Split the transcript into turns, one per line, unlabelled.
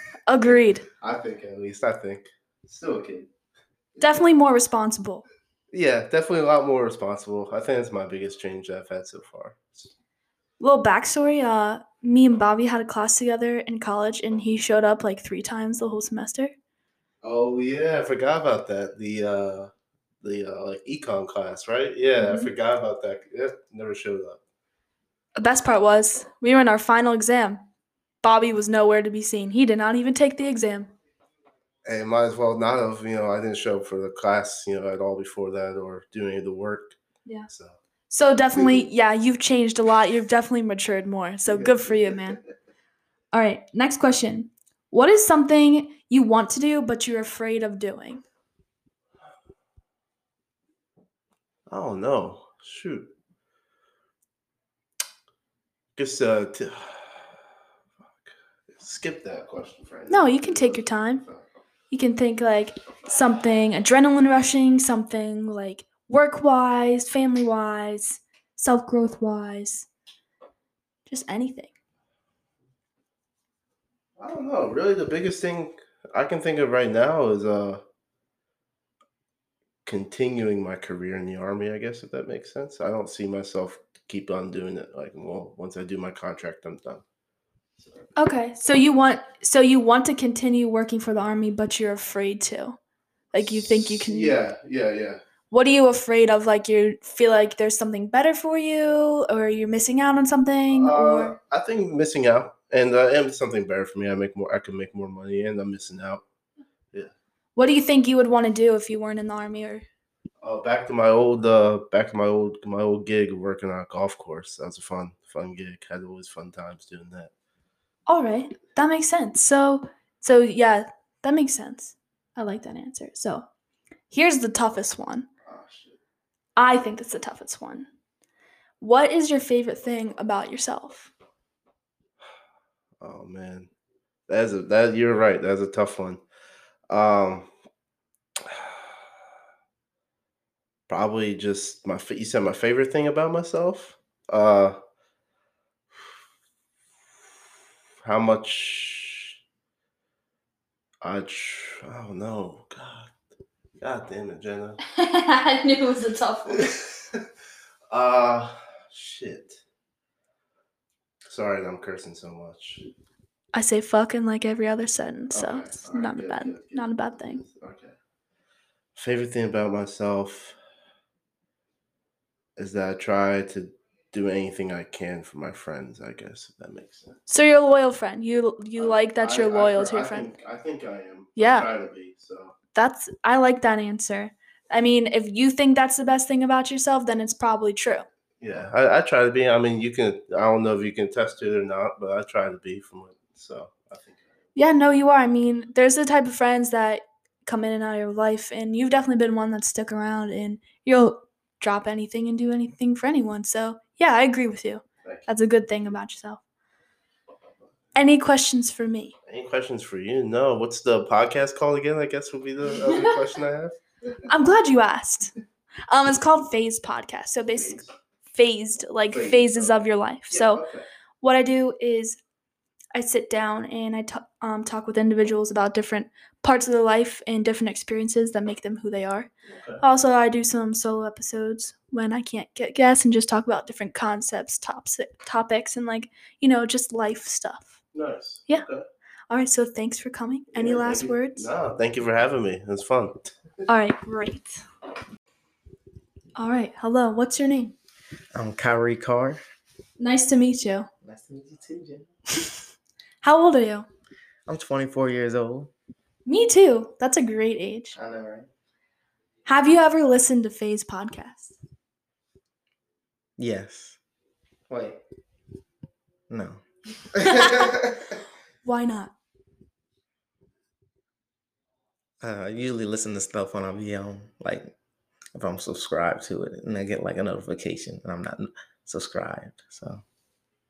Agreed.
I think, at least. I think. Still a kid.
Definitely more responsible.
Yeah, definitely a lot more responsible. I think that's my biggest change I've had so far.
Little backstory: uh, me and Bobby had a class together in college, and he showed up like three times the whole semester.
Oh yeah, I forgot about that. The uh the uh like econ class, right? Yeah,
Mhm.
I forgot about that. That never showed up.
The best part was we were in our final exam. Bobby was nowhere to be seen. He did not even take the exam.
And might as well not have, you know, I didn't show up for the class, you know, at all before that or do any of the work.
Yeah.
So
So definitely, yeah, you've changed a lot. You've definitely matured more. So
yeah.
good for you, man. All right, next question. What is something you want to do but you're afraid of doing?
I don't know. Shoot. Guess uh t- skip that question for
No, you can take your time. You can think like something adrenaline rushing, something like work wise, family wise, self growth wise, just anything.
I don't know. Really, the biggest thing I can think of right now is uh continuing my career in the army. I guess if that makes sense. I don't see myself keep on doing it. Like, well, once I do my contract, I'm done.
Okay, so you want so you want to continue working for the army, but you're afraid to. Like you think you can.
Yeah, yeah, yeah.
What are you afraid of? Like you feel like there's something better for you, or you're missing out on something,
Uh,
or
I think missing out, and uh, and something better for me. I make more. I can make more money, and I'm missing out.
what do you think you would want to do if you weren't in the army? Or
Uh, back to my old, uh, back to my old, my old gig working on a golf course. That was a fun, fun gig. Had always fun times doing that.
all right, that makes sense. So so yeah, that makes sense. I like that answer. So here's the toughest one.
Oh, shit.
I think that's the toughest one. What is your favorite thing about yourself?
Oh man, that's a that. You're right. That's a tough one. Um, probably just my. fa- You said my favorite thing about myself. Uh, how much I. Tr- I don't know. God, God damn it, Jenna.
I knew it was a tough
uh, shit. Sorry, that I'm cursing so much.
I say fucking like every other sentence, so
Okay,
it's
alright,
not a
good,
bad
good, good.
not a bad thing.
Okay. Favorite thing about myself is that I try to do anything I can for my friends. I guess if that makes sense.
So you're a loyal friend. You you
I-
like that you're
I- I-
loyal to
I
your friend.
think- I think I am.
Yeah.
I try to be. So
That's I like that answer. I mean, if you think that's the best thing about yourself, then it's probably true.
yeah, I, I try to be. I mean, you can. I don't know if you can test it or not, but I try to be from it. So I think.
Yeah, no, you are. I mean, there's the type of friends that come in and out of your life, and you've definitely been one that stuck around and you'll drop anything and do anything for anyone. So, yeah, I agree with you.
Thank you.
That's a good thing about yourself. Any questions for me?
Any questions for you? No. What's the podcast called again? I guess would be the other question I have.
I'm glad you asked. Um, it's called Phase Podcast. So, basically, phased, like
Phased,
phases
okay.
of your life.
Yeah,
So,
okay.
what I do is I sit down and I ta- um, talk with individuals about different parts of their life and different experiences that make them who they are.
Okay.
Also, I do some solo episodes when I can't get guests and just talk about different concepts, tops- topics, and like, you know, just life stuff.
nice.
Yeah.
Okay.
All right, so thanks for coming. Any
Yeah,
last
thank you.
words?
No, thank you for having me. It was fun.
All right, great. All right, hello, what's your name?
I'm Kyrie Carr.
Nice to meet you.
Nice to meet you too, Jen.
How old are you?
I'm 24 years old.
Me too. That's a great age.
I know, right?
Have you ever listened to Phase Podcast?
Yes. Wait. No.
Why not?
Uh, I usually listen to stuff when I'm young, like if I'm subscribed to it, and I get like a notification, and I'm not subscribed. So